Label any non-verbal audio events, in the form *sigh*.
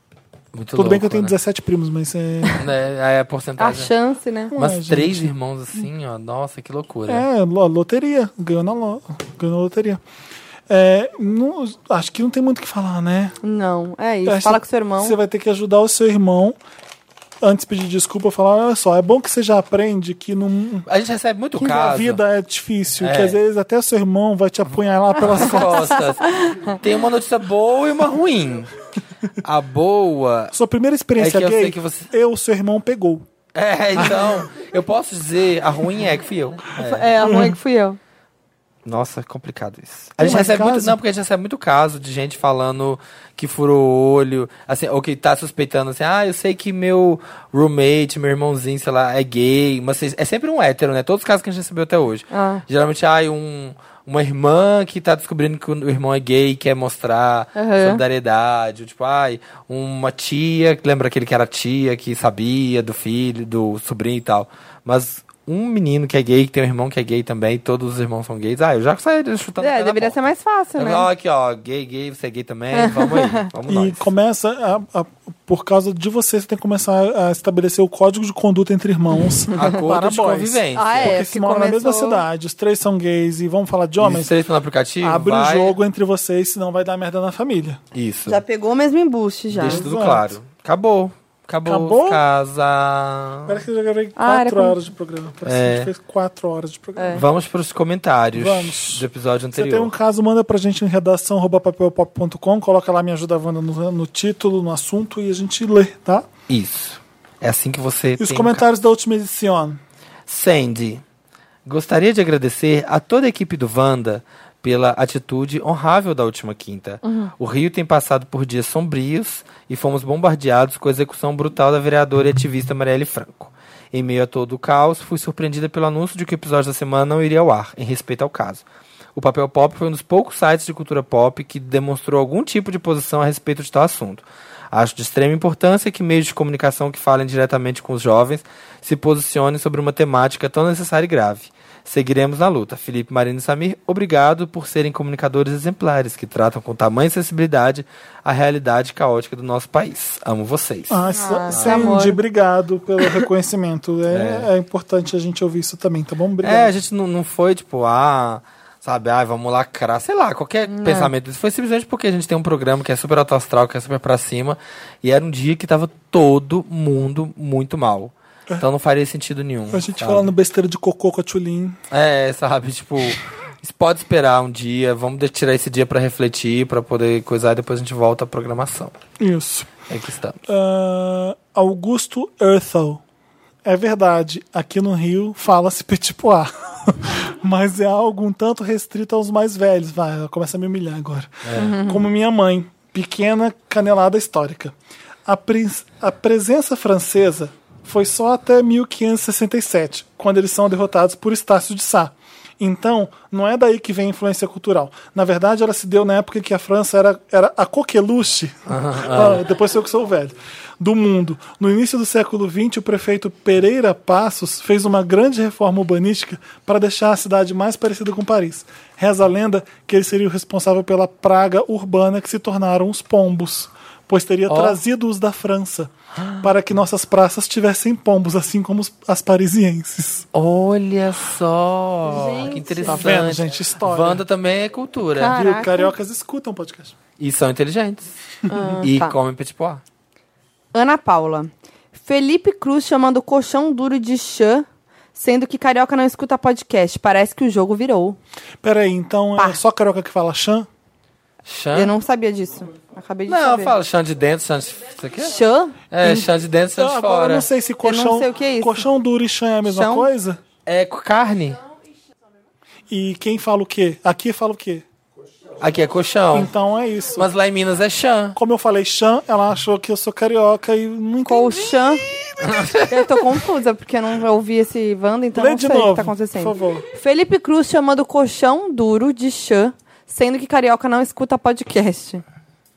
Muito Tudo bem que eu louco, tenho né? 17 primos, mas é. Né? Aí a a porcentagem. chance, né? Ué, Mas é, gente. três irmãos assim, ó. Nossa, que loucura. É, lo- loteria. Ganhou na, lo... ganhou na loteria. É, não- acho que não tem muito o que falar, né? Não, é Eu isso. acho Fala que com seu irmão. Você vai ter que ajudar o seu irmão. Antes de pedir desculpa, falar: olha só, é bom que você já aprende que não, A gente recebe muito Que caso. a vida é difícil, É. que às vezes até seu irmão vai te apunhalar *laughs* pelas costas. Costas. Tem uma notícia boa e uma ruim. A boa. Sua primeira experiência É que eu gay, sei que você- eu, seu irmão, pegou. É, então. Eu posso dizer, a ruim é que fui eu. É. É, a ruim que fui eu. Nossa, é complicado isso. A Tem gente mais recebe muito. caso? Não, porque a gente recebe muito caso de gente falando que furou o olho, assim, ou que tá suspeitando assim, ah, eu sei que meu roommate, meu irmãozinho, sei lá, é gay. Mas vocês- é sempre um hétero, né? Todos os casos que a gente recebeu até hoje. Ah. Geralmente, ai, um, uma irmã que tá descobrindo que o irmão é gay e quer mostrar Aham. solidariedade. ou Tipo, ai, uma tia, que lembra aquele que era tia, que sabia do filho, do sobrinho e tal. Mas um menino que é gay, que tem um irmão que é gay também, todos os irmãos são gays. Ah, eu já saí chutando. É, deveria ser mais fácil, né? Ó, aqui, ó, gay, gay, você é gay também, vamos *laughs* aí, vamos E nós. começa, a- a- por causa de você, você tem que começar a estabelecer o código de conduta entre irmãos. *laughs* Acordo de é? boys. convivência. Ah, é, Porque se porque moram na mesma começou- cidade, os três são gays e vamos falar de Homens, homens, três no aplicativo, abre vai. o jogo entre vocês, senão vai dar merda na família. Isso, Já pegou o mesmo embuste já. deixa tudo Exato. claro. Acabou, Acabou, Acabou? casa. Parece que eu já gravei Ah, era quatro com- É. horas de programa. Parece que a gente É. fez quatro horas de programa. Vamos pros comentários Vamos. do episódio Se você tem anterior. um caso, manda pra gente em redação arroba papelpop.com, coloca lá Me Ajuda Wanda no, no título, no assunto e a gente lê, tá? Isso. É assim que você. E os tem um comentários da última edição. Sandy, gostaria de agradecer a toda a equipe do Wanda pela atitude honrável da última quinta. O Rio tem passado por dias sombrios e fomos bombardeados com a execução brutal da vereadora e ativista Marielle Franco. Em meio a todo o caos, fui surpreendida pelo anúncio de que o episódio da semana não iria ao ar, em respeito ao caso. O Papel Pop foi um dos poucos sites de cultura pop que demonstrou algum tipo de posição a respeito de tal assunto. Acho de extrema importância que meios de comunicação que falem diretamente com os jovens se posicionem sobre uma temática tão necessária e grave. Seguiremos na luta. Felipe, Marina e Samir, obrigado por serem comunicadores exemplares que tratam com tamanha sensibilidade a realidade caótica do nosso país. Amo vocês. Ah, Sandy, amor. obrigado *laughs* pelo reconhecimento. É, é importante a gente ouvir isso também, tá bom? Obrigado. É, a gente não, não foi tipo, ah, sabe, ah, vamos lacrar, sei lá, qualquer pensamento. Isso foi simplesmente porque a gente tem um programa que é super alto astral, que é super pra cima, e era um dia que tava todo mundo muito mal. Então não faria sentido nenhum. É. A gente sabe? falando besteira de cocô com a Tulin. É, sabe, tipo, isso pode esperar um dia, vamos de- tirar esse dia pra refletir, pra poder coisar, e depois a gente volta à programação. Isso. É que estamos. Ah, Augusto Earthal. É verdade, aqui no Rio fala-se *laughs* petipoá. Mas é algo um tanto restrito aos mais velhos. Vai, ela começa a me humilhar agora. Como minha mãe, pequena canelada histórica. A, pres- a presença francesa foi só até 1567, quando eles são derrotados por Estácio de Sá. Então, não é daí que vem a influência cultural. Na verdade, ela se deu na época em que a França era, era a coqueluche, Ah, depois eu que sou velho, do mundo. No início do século XX, o prefeito Pereira Passos fez uma grande reforma urbanística para deixar a cidade mais parecida com Paris. Reza a lenda que ele seria o responsável pela praga urbana que se tornaram os pombos, pois teria trazido-os da França para que nossas praças tivessem pombos, assim como os- as parisienses. Olha só, que Tá interessante. vendo, gente? História. Wanda também é cultura. Cara. Caraca. Viu? Cariocas escutam podcast. E são inteligentes. Ah, e tá. comem tipo, petit pois. Ana Paula. Felipe Cruz chamando o colchão duro de chã, sendo que carioca não escuta podcast. Parece que o jogo virou. Peraí, então é só carioca que fala Xan? Chan? Eu não sabia disso. Acabei de Não, saber. fala chão de dentro, chão de. Isso aqui? é- Chã? É, chão de dentro, chão Então, de agora eu fora. não sei se não colchão, sei o que é isso. colchão duro e chã é a mesma Chão? coisa. É co- carne? E quem fala o quê? Aqui fala o quê? Aqui é colchão. Então é isso. Mas lá em Minas é chão. Como eu falei chã, ela achou que eu sou carioca e não entendi. *laughs* Colchão. eu tô confusa, porque eu não ouvi esse Wanda, então Lê não de sei o novo, que tá acontecendo. por favor. Felipe Cruz chamando colchão duro de chã, sendo que carioca não escuta podcast.